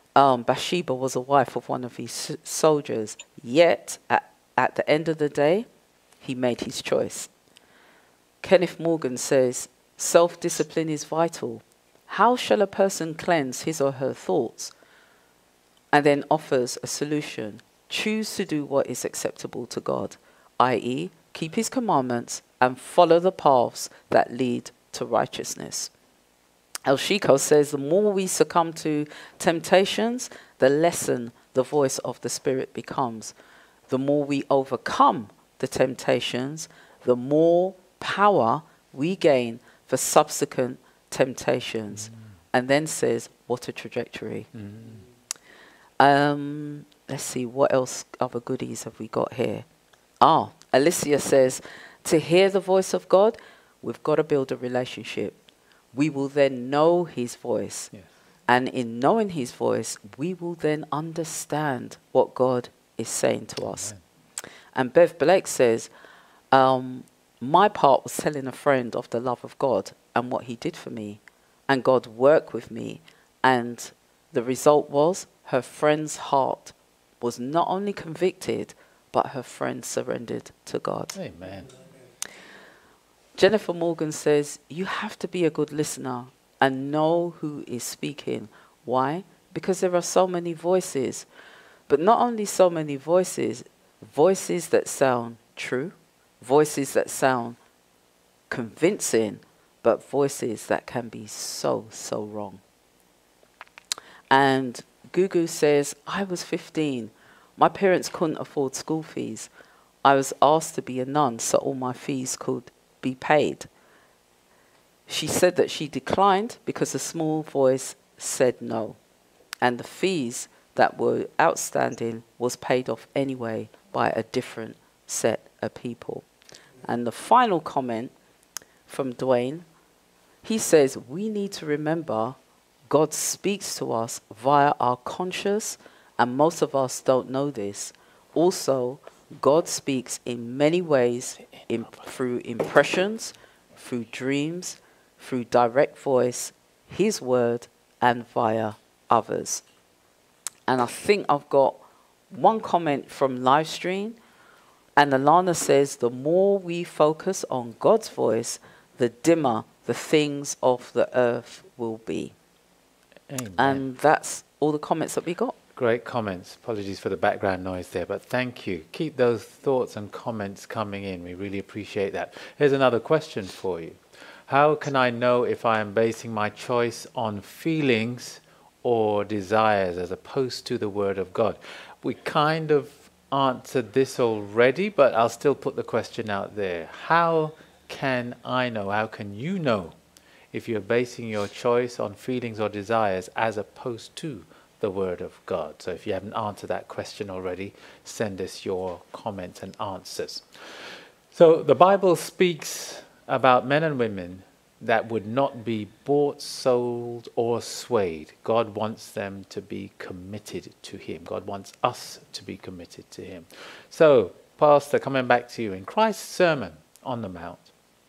um, Bathsheba was a wife of one of his soldiers. Yet, at, at the end of the day, he made his choice. Kenneth Morgan says, self discipline is vital. How shall a person cleanse his or her thoughts? And then offers a solution. Choose to do what is acceptable to God, i.e., keep his commandments and follow the paths that lead to righteousness. El Chico says the more we succumb to temptations, the lesser the voice of the Spirit becomes. The more we overcome the temptations, the more power we gain for subsequent temptations. And then says, what a trajectory. Um, let's see, what else other goodies have we got here? Ah, Alicia says, to hear the voice of God, we've got to build a relationship. We will then know his voice. Yes. And in knowing his voice, we will then understand what God is saying to us. And Bev Blake says, um, My part was telling a friend of the love of God and what he did for me. And God worked with me. And the result was her friend's heart was not only convicted, but her friend surrendered to God. Amen. Jennifer Morgan says, You have to be a good listener and know who is speaking. Why? Because there are so many voices. But not only so many voices, voices that sound true, voices that sound convincing, but voices that can be so, so wrong. And Gugu says, I was 15. My parents couldn't afford school fees. I was asked to be a nun so all my fees could be paid. She said that she declined because a small voice said no, and the fees that were outstanding was paid off anyway by a different set of people. And the final comment from Dwayne, he says, We need to remember God speaks to us via our conscious, and most of us don't know this. Also, God speaks in many ways in, through impressions, through dreams, through direct voice, His word, and via others. And I think I've got one comment from live stream, and Alana says the more we focus on God's voice, the dimmer the things of the earth will be. Amen. And that's all the comments that we got. Great comments. Apologies for the background noise there, but thank you. Keep those thoughts and comments coming in. We really appreciate that. Here's another question for you How can I know if I am basing my choice on feelings or desires as opposed to the Word of God? We kind of answered this already, but I'll still put the question out there. How can I know? How can you know if you're basing your choice on feelings or desires as opposed to the Word of God? So if you haven't answered that question already, send us your comments and answers. So the Bible speaks about men and women that would not be bought, sold, or swayed. God wants them to be committed to Him. God wants us to be committed to Him. So, Pastor, coming back to you, in Christ's Sermon on the Mount,